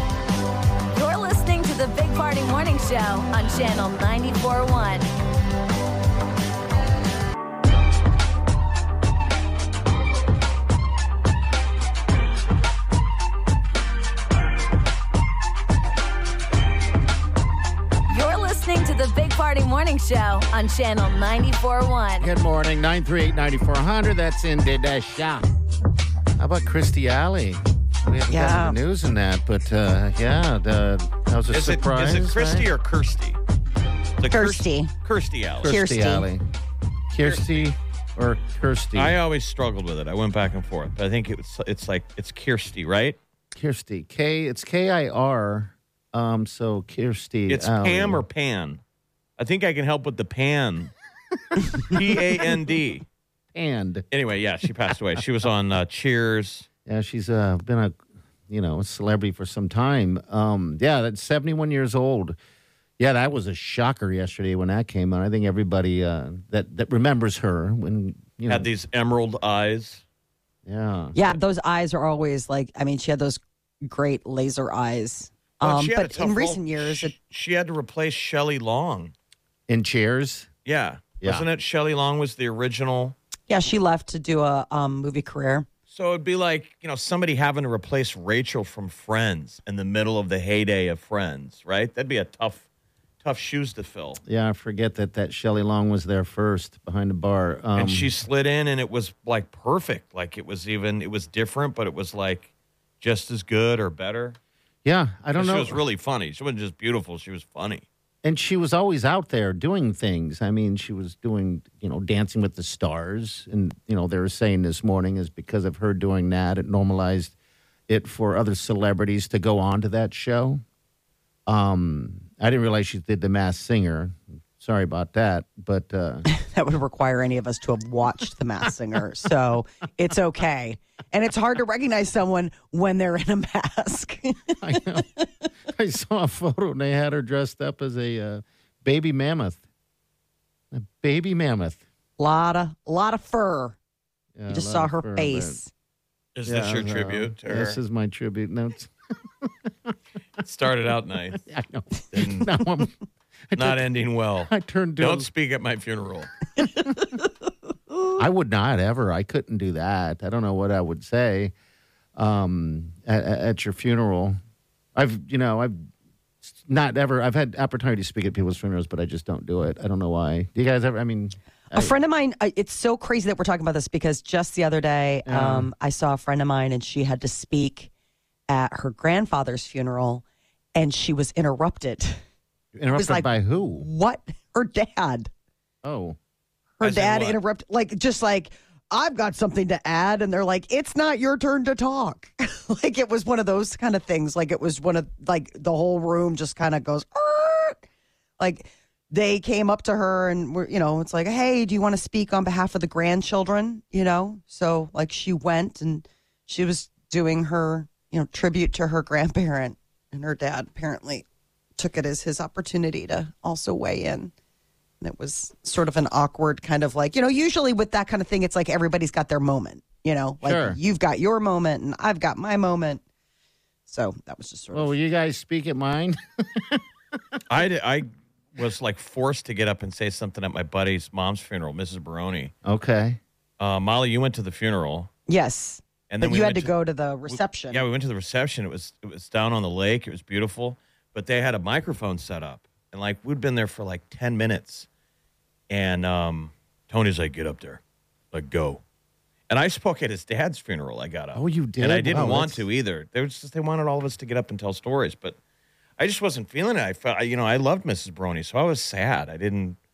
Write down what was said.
You're listening to the Big Party Morning Show on Channel 941. You're listening to the Big Party Morning Show on Channel 941. Good morning, 938 9400. That's in the shop. How about Christy Alley? We haven't Yeah. got any news in that, but uh, yeah, the, that was a Is it, surprise. is it Christy right? or Kirsty? The Kirsty. Kirsty Alley. Kirsty Kirsty? Alley? Kirsty or Kirsty? I uh, always struggled with it. I went back and forth. But I think it was, it's like, it's Kirsty, right? Kirsty. K. It's K I R. Um. So Kirsty. It's Alley. Pam or Pan. I think I can help with the Pan. P A N D. and Anyway, yeah, she passed away. She was on uh, Cheers. yeah, she's uh, been a you know a celebrity for some time. Um. Yeah, that's seventy one years old. Yeah, that was a shocker yesterday when that came out. I think everybody uh, that that remembers her when you know. Had these emerald eyes. yeah. Yeah, those eyes are always like. I mean, she had those great laser eyes. Well, um, she had a but tough in role. recent years, she, it, she had to replace Shelley Long. in Cheers. Yeah. Yeah. Wasn't it Shelley Long was the original? Yeah, she left to do a um, movie career. So it'd be like, you know, somebody having to replace Rachel from Friends in the middle of the heyday of Friends, right? That'd be a tough, tough shoes to fill. Yeah, I forget that that Shelley Long was there first behind the bar. Um, and she slid in and it was like perfect. Like it was even, it was different, but it was like just as good or better. yeah, I don't And know. She was really funny. She wasn't just beautiful, she was funny. and she was always out there doing things. I mean, she was doing, you know, Dancing with the Stars, and you know, they were saying this morning is because of her doing that, it normalized it for other celebrities to go on to that show. Um, I didn't realize she did The Masked Singer. Sorry about that, but uh, that would require any of us to have watched The Mass Singer. So it's okay. And it's hard to recognize someone when they're in a mask. I know I saw a photo and they had her dressed up as a uh, baby mammoth, a baby mammoth. lot of lot of fur. Yeah, You just I saw love her but- face. Is Yeah, this your no. tribute to her? This is my tribute. No, it's- It started out nice, I know. Didn't- Now I'm, not ending well. I turned to. Don't speak at my funeral. I would not ever. I couldn't do that. I don't know what I would say um, at, at your funeral. I've, you know, I've not ever. I've had opportunity to speak at people's funerals, but I just don't do it. I don't know why. Do you guys ever? I mean, A friend of mine, I- it's so crazy that we're talking about this because just the other day, um, I saw a friend of mine and she had to speak at her grandfather's funeral and she was interrupted. interrupted like- by who? What? Her dad. Oh, her As in dad what? interrupted like just like i've got something to add and they're like it's not your turn to talk like it was one of those kind of things like it was one of like the whole room just kind of goes "Arr!" like they came up to her and were you know it's like hey do you want to speak on behalf of the grandchildren you know so like she went and she was doing her you know tribute to her grandparent and her dad apparently took it as his opportunity to also weigh in and it was sort of an awkward kind of like, you know, usually with that kind of thing, it's like everybody's got their moment, you know, like Sure. you've got your moment and I've got my moment. So that was just sort well, of. will you guys speak at mine? I, d- I was like forced to get up and say something at my buddy's mom's funeral, Mrs. Baroni. okay. Uh, Molly, you went to the funeral, Yes. and then But we you had went to, go to the reception. Yeah, we went to the reception. It was it was down on the lake. It was beautiful, but they had a microphone set up, and like we'd been there for like ten minutes, and um, Tony's like, "Get up there, like go," and I spoke at his dad's funeral. I got up. Oh, you did? and I didn't Wow, want that's- to either. They was just they wanted all of us to get up and tell stories, but I just wasn't feeling it. I felt, I- you know, I loved Mrs. Brony, so I was sad. I didn't